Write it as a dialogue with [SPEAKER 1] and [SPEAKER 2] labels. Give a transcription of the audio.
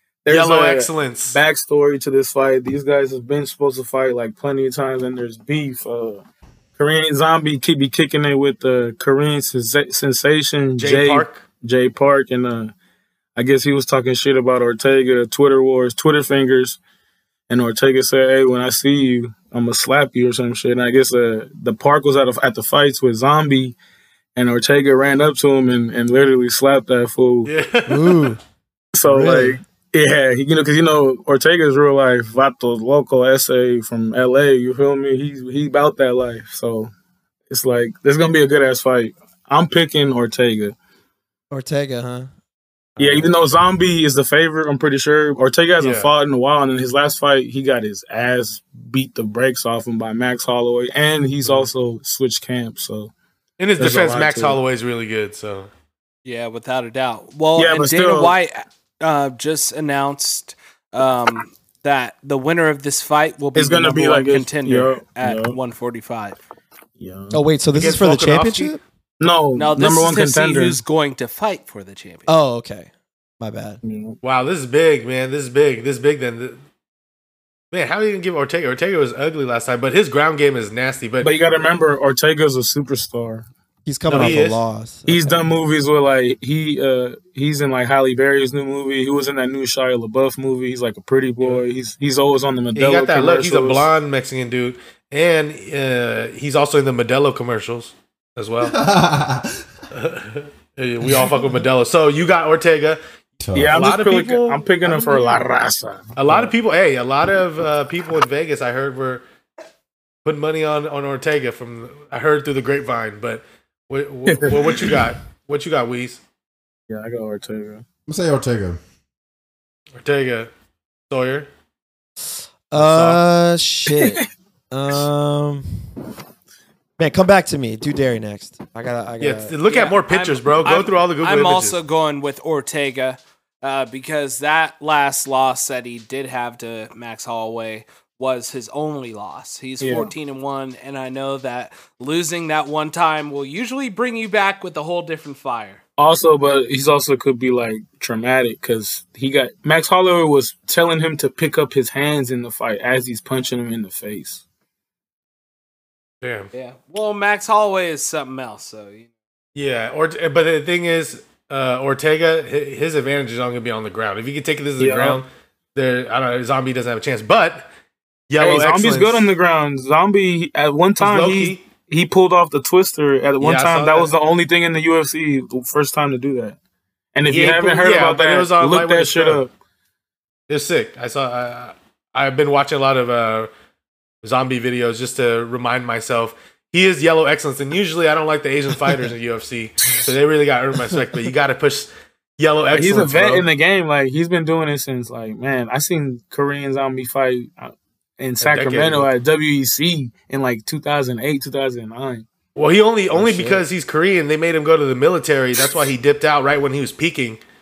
[SPEAKER 1] There's
[SPEAKER 2] Yellow
[SPEAKER 1] a
[SPEAKER 2] excellence.
[SPEAKER 1] Backstory to this fight: These guys have been supposed to fight like plenty of times, and there's beef. Uh, Korean Zombie keep be kicking it with the Korean sensa- sensation
[SPEAKER 2] Jay,
[SPEAKER 1] Jay
[SPEAKER 2] Park.
[SPEAKER 1] Jay Park, and uh, I guess he was talking shit about Ortega, Twitter wars, Twitter fingers, and Ortega said, "Hey, when I see you, I'm gonna slap you or some shit." And I guess uh, the Park was at the, at the fights with Zombie, and Ortega ran up to him and, and literally slapped that fool.
[SPEAKER 2] Yeah.
[SPEAKER 3] ooh
[SPEAKER 1] So
[SPEAKER 3] Really?
[SPEAKER 1] like, yeah, he- you know, because you know Ortega's real life, Vato local essay from L.A. You feel me? He's he about that life. So it's like this gonna be a good ass fight. I'm picking Ortega.
[SPEAKER 3] ortega huh
[SPEAKER 1] Mm-hmm. Yeah, even though Zombie is the favorite, I'm pretty sure Ortega hasn't
[SPEAKER 2] Yeah.
[SPEAKER 1] fought in a while, and in his last fight, he got his ass beat the brakes off him by Max Holloway, and he's also switched camps. So
[SPEAKER 2] In his
[SPEAKER 1] There's a
[SPEAKER 2] defense,
[SPEAKER 1] lot
[SPEAKER 2] Max
[SPEAKER 1] to it.
[SPEAKER 2] Holloway's really good. So
[SPEAKER 4] Yeah, without a doubt. Well, and
[SPEAKER 1] Yeah,
[SPEAKER 4] Dana
[SPEAKER 1] but still-
[SPEAKER 4] White uh, just announced um, that the winner of this fight will be
[SPEAKER 1] It's
[SPEAKER 4] the
[SPEAKER 1] gonna
[SPEAKER 4] number
[SPEAKER 1] be
[SPEAKER 4] one
[SPEAKER 1] like this.
[SPEAKER 4] contender
[SPEAKER 1] Yeah,
[SPEAKER 4] at
[SPEAKER 1] yeah.
[SPEAKER 4] 145.
[SPEAKER 1] yeah,
[SPEAKER 3] oh wait so this is
[SPEAKER 2] Against
[SPEAKER 3] for the
[SPEAKER 2] Volkanovski.
[SPEAKER 3] championship
[SPEAKER 1] no,
[SPEAKER 4] Now, this
[SPEAKER 1] number
[SPEAKER 4] is
[SPEAKER 1] one
[SPEAKER 4] to see
[SPEAKER 1] contender.
[SPEAKER 4] who's going to fight for the championship.
[SPEAKER 3] oh okay my bad
[SPEAKER 1] Yeah.
[SPEAKER 2] Wow, this is big, man. This is big. This is big. Then, Th- man, how do you even give Ortega? Ortega was ugly last time, but his ground game is nasty. But,
[SPEAKER 1] But you got to remember, Ortega's a superstar.
[SPEAKER 3] he's coming
[SPEAKER 2] No,
[SPEAKER 3] off
[SPEAKER 2] he
[SPEAKER 3] a
[SPEAKER 2] is.
[SPEAKER 3] loss
[SPEAKER 1] He's
[SPEAKER 3] Okay.
[SPEAKER 1] done movies where like he uh he's in like Halle Berry's new movie. He was in that new Shia LaBeouf movie. He's like a pretty boy. He's he's always on the Modelo.
[SPEAKER 2] he got that look. He's a
[SPEAKER 1] commercials.
[SPEAKER 2] blonde Mexican dude, and uh, he's also in the Modelo commercials as well. we all fuck with Modelo. So you got Ortega.
[SPEAKER 5] Tough.
[SPEAKER 1] Yeah, I'm
[SPEAKER 2] A lot
[SPEAKER 1] just
[SPEAKER 2] of
[SPEAKER 1] picking,
[SPEAKER 2] people-
[SPEAKER 1] I'm picking him for La Raza.
[SPEAKER 2] A lot of people. Hey, a lot of uh, people in Vegas I heard were putting money on on Ortega. From I heard through the grapevine. But what, what, what you got? What you got, Weez?
[SPEAKER 1] Yeah, I got Ortega.
[SPEAKER 5] I'm say Ortega.
[SPEAKER 2] Ortega, Sawyer.
[SPEAKER 3] Uh, shit. um, man, come back to me. Do dairy next. I gotta. I
[SPEAKER 2] Yeah,
[SPEAKER 3] gotta.
[SPEAKER 2] t- look at
[SPEAKER 4] Yeah,
[SPEAKER 2] more pictures,
[SPEAKER 4] I'm-
[SPEAKER 2] bro. Go
[SPEAKER 4] I'm-
[SPEAKER 2] through all the Google
[SPEAKER 4] I'm
[SPEAKER 2] images.
[SPEAKER 4] also going with Ortega uh, because that last loss that he did have to Max Holloway was his only loss. He's
[SPEAKER 1] Yeah.
[SPEAKER 4] 14 and 1 and I know that losing that one time will usually bring you back with a whole different fire.
[SPEAKER 1] Also, but he's also could be like traumatic because he got Max Holloway was telling him to pick up his hands in the fight as he's punching him in the face.
[SPEAKER 2] Damn.
[SPEAKER 4] Yeah. Well, Max Holloway is something else, so you
[SPEAKER 2] Yeah. Or but the thing is, uh, Ortega, hi- his advantage is only gonna be on the ground. If he can take this to the
[SPEAKER 1] Yeah.
[SPEAKER 2] ground, there. I don't know. Zombie doesn't have a chance. But yellow
[SPEAKER 1] Hey, zombie's
[SPEAKER 2] excellence.
[SPEAKER 1] good on the ground. Zombie at one time he
[SPEAKER 2] low-key.
[SPEAKER 1] he pulled off the twister. At one
[SPEAKER 2] Yeah, I
[SPEAKER 1] time,
[SPEAKER 2] saw
[SPEAKER 1] that, was
[SPEAKER 2] that.
[SPEAKER 1] the only thing in the UFC the first time to do that. And if
[SPEAKER 2] Yeah,
[SPEAKER 1] you
[SPEAKER 2] he
[SPEAKER 1] haven't
[SPEAKER 2] pulled-
[SPEAKER 1] heard
[SPEAKER 2] yeah,
[SPEAKER 1] about
[SPEAKER 2] but it
[SPEAKER 1] that,
[SPEAKER 2] was on
[SPEAKER 1] look
[SPEAKER 2] Lightweight
[SPEAKER 1] that shit
[SPEAKER 2] Strong.
[SPEAKER 1] up.
[SPEAKER 2] They're sick. I saw. I, I- I've been watching a lot of uh, zombie videos just to remind myself. He is yellow excellence, and usually I don't like the Asian fighters in UFC, so they really got to earn my respect. But you got to push yellow
[SPEAKER 1] Like,
[SPEAKER 2] excellence.
[SPEAKER 1] he's a vet
[SPEAKER 2] bro.
[SPEAKER 1] in the game. Like he's been doing it since. Like man, I seen Korean zombie fight uh, in
[SPEAKER 2] decade
[SPEAKER 1] Sacramento
[SPEAKER 2] ago.
[SPEAKER 1] at WEC in like 2008, 2009.
[SPEAKER 2] Well, he
[SPEAKER 1] Oh,
[SPEAKER 2] only only because he's Korean, they made him go to the military. That's why he dipped out right when he was peaking